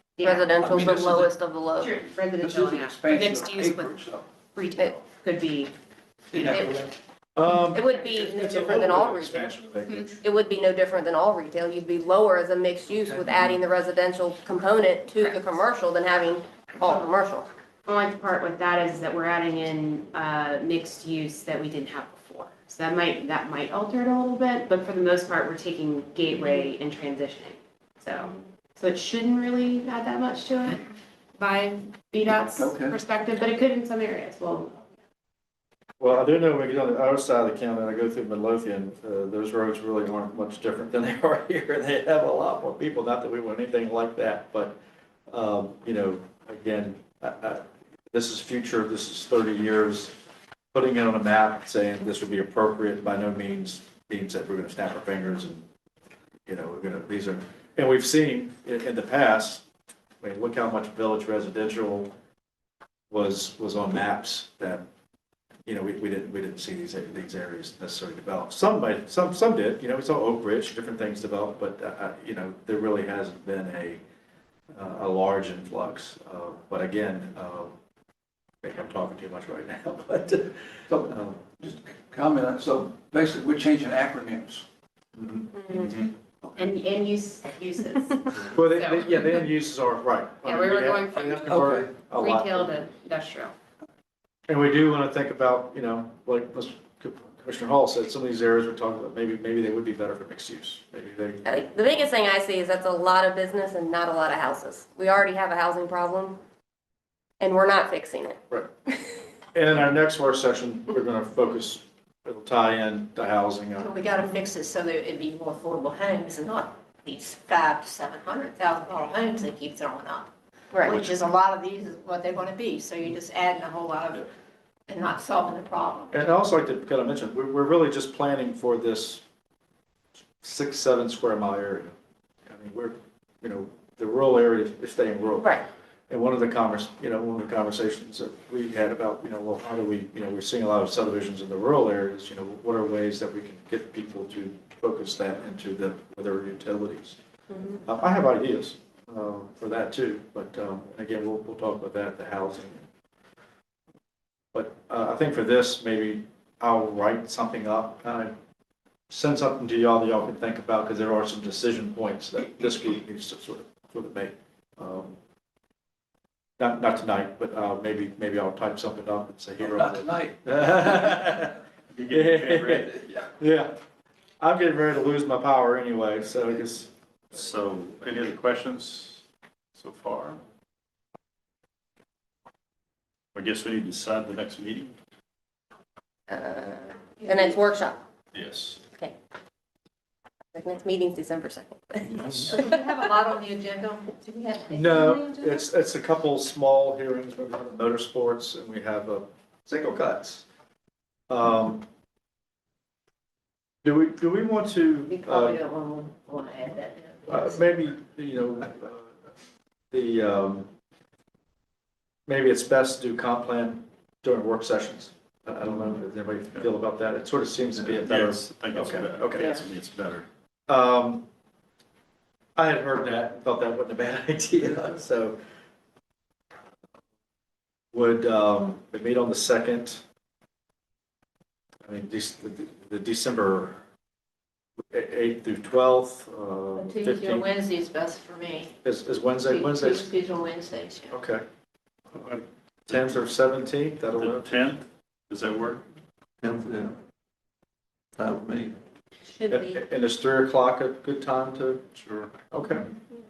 Yeah, Residential's I mean, the this is a- lowest of the low. Sure, This residential, is an yeah, expansion Mixed of use with- acreage, so. retail could be, you know, Um, It would be no different than all retail. It would be no different than all retail. You'd be lower as a mixed use with adding the residential component to the commercial than having all commercial. only part with that is that we're adding in, uh, mixed use that we didn't have before. So that might, that might alter it a little bit, but for the most part, we're taking gateway and transitioning. So, so it shouldn't really add that much to it by VDOT's Okay. perspective, but it could in some areas. Well, well, I do know when you get on the other side of the county, and I go through Midlothian, uh, those roads really aren't much different than they are here. They have a lot more people, not that we want anything like that, but, um, you know, again, I, I, this is future, this is thirty years. Putting it on a map, saying this would be appropriate by no means means that we're gonna snap our fingers and, you know, we're gonna, these are, and we've seen in, in the past, I mean, look how much village residential was, was on maps that you know, we, we didn't, we didn't see these, these areas necessarily develop. Some might, some, some did, you know, we saw Oak Ridge, different things developed, but, uh, uh, you know, there really hasn't been a, uh, a large influx. Uh, But again, uh, maybe I'm talking too much right now, but, So, um, just comment, on- so basically, we're changing acronyms. and, and use, uses. well, they, they- yeah, the end uses are, right. I Yeah, mean, we were have- going from we have to convert a lot. Retail to industrial. And we do want to think about, you know, like Mr. Commissioner Hall said, some of these areas we're talking about, maybe, maybe they would be better for mixed use. Maybe they, I think Uh, The biggest thing I see is that's a lot of business and not a lot of houses. We already have a housing problem and we're not fixing it. Right. And in our next work session, we're gonna focus, it'll tie in to housing. uh, Well, We gotta fix it so that it'd be more affordable homes and not these five to seven hundred thousand dollar homes they keep throwing up. Which is a lot of these is what they're gonna be, so you're just adding a whole lot of, and not solving the problem. And I also like to kind of mention, we're, we're really just planning for this six, seven square mile area. I mean, we're, you know, the rural area is staying rural. Right. And one of the convers, you know, one of the conversations that we had about, you know, well, how do we, you know, we're seeing a lot of subdivisions in the rural areas, you know, what are ways that we can get people to focus that into the, with their utilities? Uh, I have ideas, uh, for that too, but, um, again, we'll, we'll talk about that, the housing. But, uh, I think for this, maybe I'll write something up, kind of send something to y'all that y'all can think about, because there are some decision points that this group needs to sort of, sort of make. Um, not, not tonight, but uh, maybe, maybe I'll type something up and say here. Not tonight. Yeah, yeah. I'm getting ready to lose my power anyway, so I guess, So any other questions so far? I guess we need to decide the next meeting? Uh, The next workshop, Yes. the next meeting's December 2nd. Do we have a lot on the agenda? Do we have? no, it's, it's a couple small hearings, we have motorsports and we have a single cuts. Um, Do we, do we want We to, uh, probably don't wanna, wanna add that. in. Uh, Maybe, you know, uh, the, um, maybe it's best to do comp plan during work sessions. I I don't know if anybody feel about that. It sort of seems to be a better. Yes, I think it's Okay, better. okay. Yes, I mean, it's better. Um, I had heard that, thought that wasn't a bad idea, so. Would, um, we meet on the second? I mean, this, the- the December eighth through twelfth, uh, Tuesday or fifteenth, Wednesday is best for me. is, is Wednesday, Tu- Wednesday's Tuesdays or Wednesdays, yeah. Okay. Tenth or seventeenth, that'll The work. tenth, does that work? That would be. Should be, And is three o'clock a good time to, Sure. okay.